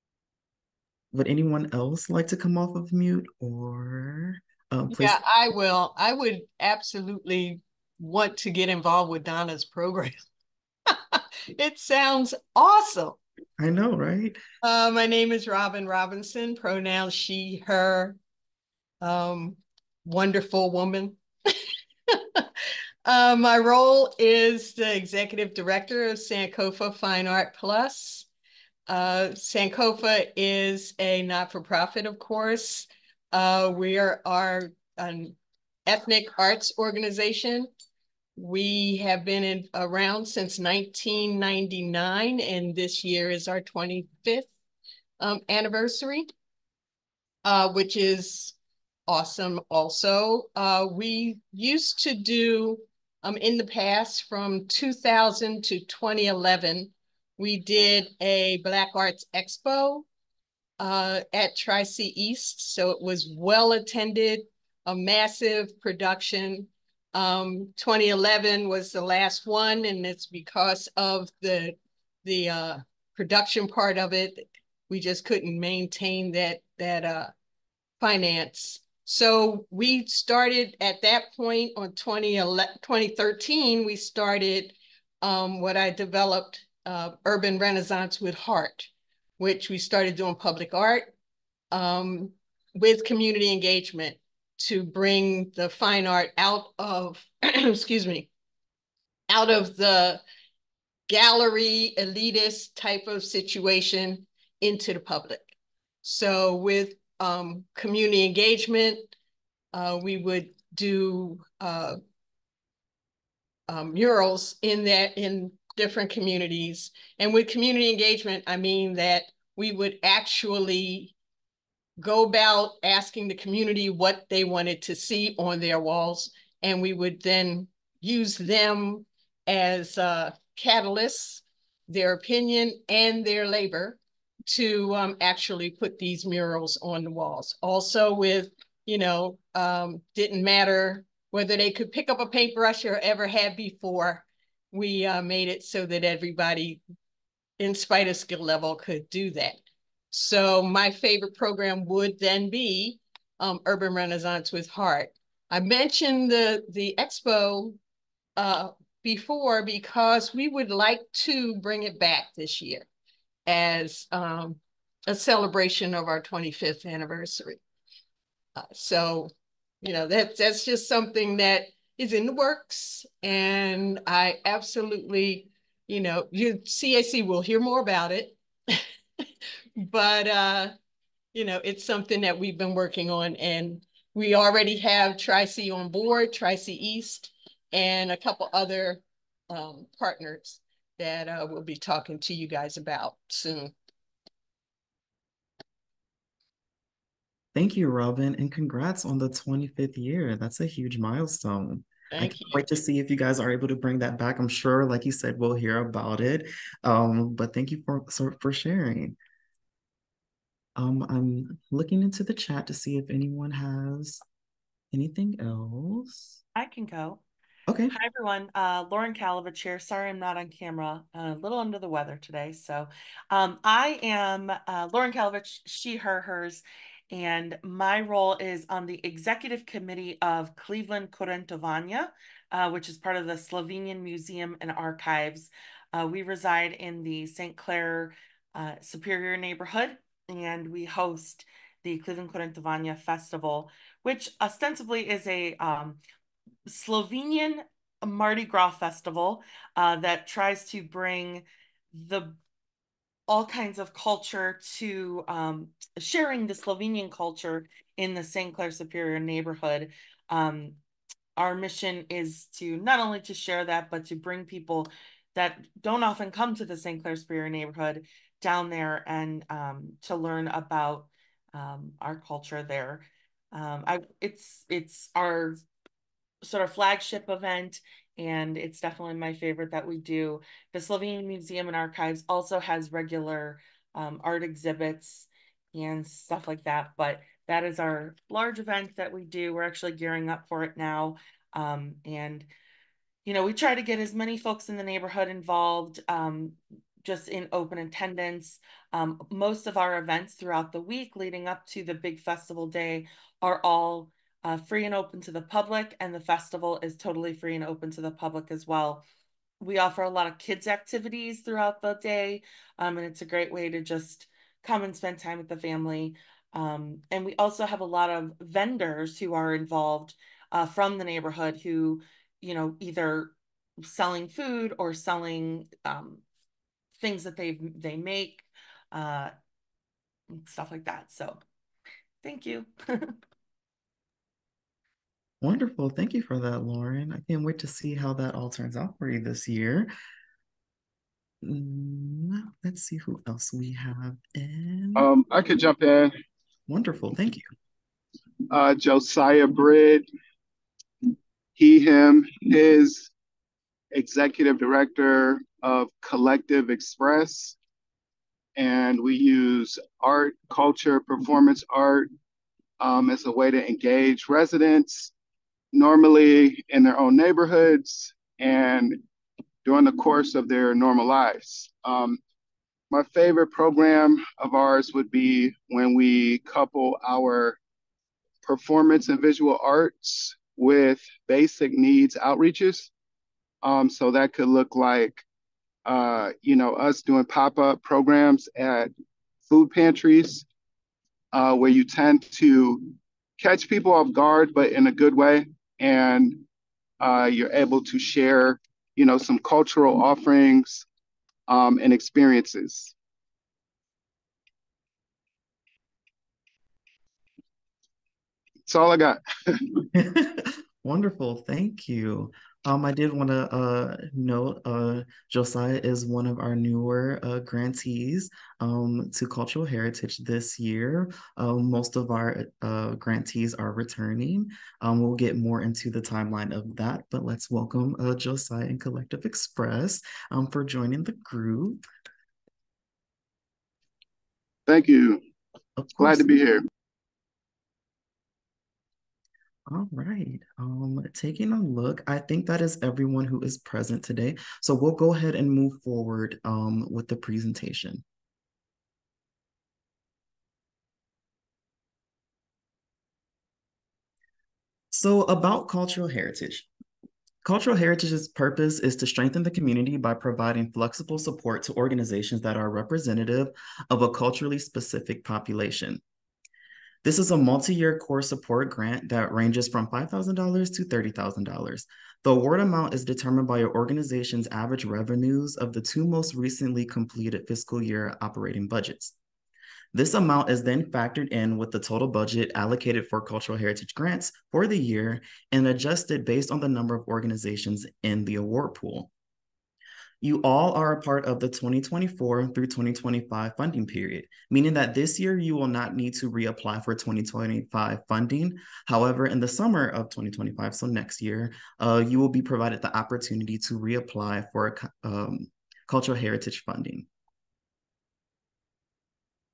Would anyone else like to come off of mute or uh, please? Yeah, I will. I would absolutely want to get involved with Donna's program. it sounds awesome. I know, right? Uh, my name is Robin Robinson, pronouns she, her, um, wonderful woman. uh, my role is the executive director of Sankofa Fine Art Plus. Uh, Sankofa is a not-for-profit, of course. Uh, we are, are an ethnic arts organization. We have been in, around since 1999, and this year is our 25th um, anniversary, uh, which is awesome also. Uh, we used to do, um, in the past, from 2000 to 2011, we did a Black Arts Expo uh, at Tri-C East. So it was well attended, a massive production. Um, 2011 was the last one, and it's because of the the uh, production part of it. We just couldn't maintain that that uh, finance. So we started at that point on 2013, we started um, what I developed uh, Urban Renaissance with Heart, which we started doing public art um, with community engagement to bring the fine art out of, excuse me, out of the gallery elitist type of situation into the public. So with um, community engagement, uh, we would do uh, um, murals in that in different communities. And with community engagement, I mean that we would actually go about asking the community what they wanted to see on their walls. And we would then use them as uh, catalysts, their opinion and their labor to um, actually put these murals on the walls. Also with, you know, um, didn't matter whether they could pick up a paintbrush or ever had before, we uh, made it so that everybody in spite of skill level could do that. So my favorite program would then be um, Urban Renaissance with Heart. I mentioned the, the expo uh, before because we would like to bring it back this year as um, a celebration of our 25th anniversary. Uh, so, you know, that, that's just something that is in the works. And I absolutely, you know, you CAC will hear more about it. but, uh, you know, it's something that we've been working on. And we already have Tri-C on board, Tri-C East, and a couple other um, partners that uh, we'll be talking to you guys about soon. Thank you, Robin, and congrats on the 25th year. That's a huge milestone. Thank I can't you. wait to see if you guys are able to bring that back. I'm sure, like you said, we'll hear about it. Um, but thank you for for sharing. Um, I'm looking into the chat to see if anyone has anything else. I can go. Okay. Hi, everyone. Uh, Lauren Kalovich here. Sorry I'm not on camera. a little under the weather today. So um, I am uh, Lauren Kalovich, she, her, hers. And my role is on the executive committee of Cleveland Kurentovanje, uh, which is part of the Slovenian Museum and Archives. Uh, we reside in the St. Clair uh, Superior neighborhood, and we host the Cleveland Kurentovanje Festival, which ostensibly is a um, Slovenian Mardi Gras festival uh, that tries to bring the all kinds of culture to um, sharing the Slovenian culture in the St. Clair Superior neighborhood. Um, our mission is to not only to share that, but to bring people that don't often come to the St. Clair Superior neighborhood down there and um, to learn about um, our culture there. Um, I, it's it's our sort of flagship event and it's definitely my favorite that we do. The Slovenian Museum and Archives also has regular um, art exhibits and stuff like that, but that is our large event that we do. We're actually gearing up for it now. Um, and, you know, we try to get as many folks in the neighborhood involved um, just in open attendance. Um, most of our events throughout the week leading up to the big festival day are all uh, free and open to the public, and the festival is totally free and open to the public as well. We offer a lot of kids' activities throughout the day, um, and it's a great way to just come and spend time with the family. Um, and we also have a lot of vendors who are involved uh, from the neighborhood who, you know, either selling food or selling um, things that they they make, uh, stuff like that. So, thank you. Wonderful. Thank you for that, Lauren. I can't wait to see how that all turns out for you this year. Mm, let's see who else we have in. Um, I could jump in. Wonderful. Thank you. Uh, Josiah Britt, he, him, his executive director of Collective Express. And we use art, culture, performance art um, as a way to engage residents normally in their own neighborhoods and during the course of their normal lives. Um, my favorite program of ours would be when we couple our performance and visual arts with basic needs outreaches. Um, so that could look like, uh, you know, us doing pop-up programs at food pantries, uh, where you tend to catch people off guard, but in a good way and uh, you're able to share, you know, some cultural offerings um, and experiences. That's all I got. Wonderful. Thank you. Um, I did want to uh, note uh, Josiah is one of our newer uh, grantees um, to Cultural Heritage this year. Um, most of our uh, grantees are returning. Um, we'll get more into the timeline of that, but let's welcome uh, Josiah and Collective Express um, for joining the group. Thank you. Glad to be here. All right. Um, taking a look, I think that is everyone who is present today. So we'll go ahead and move forward um, with the presentation. So about cultural heritage. Cultural Heritage's purpose is to strengthen the community by providing flexible support to organizations that are representative of a culturally specific population. This is a multi-year core support grant that ranges from $5,000 to $30,000. The award amount is determined by your organization's average revenues of the two most recently completed fiscal year operating budgets. This amount is then factored in with the total budget allocated for cultural heritage grants for the year and adjusted based on the number of organizations in the award pool. You all are a part of the 2024 through 2025 funding period, meaning that this year you will not need to reapply for 2025 funding. However, in the summer of 2025, so next year, uh, you will be provided the opportunity to reapply for um, cultural heritage funding.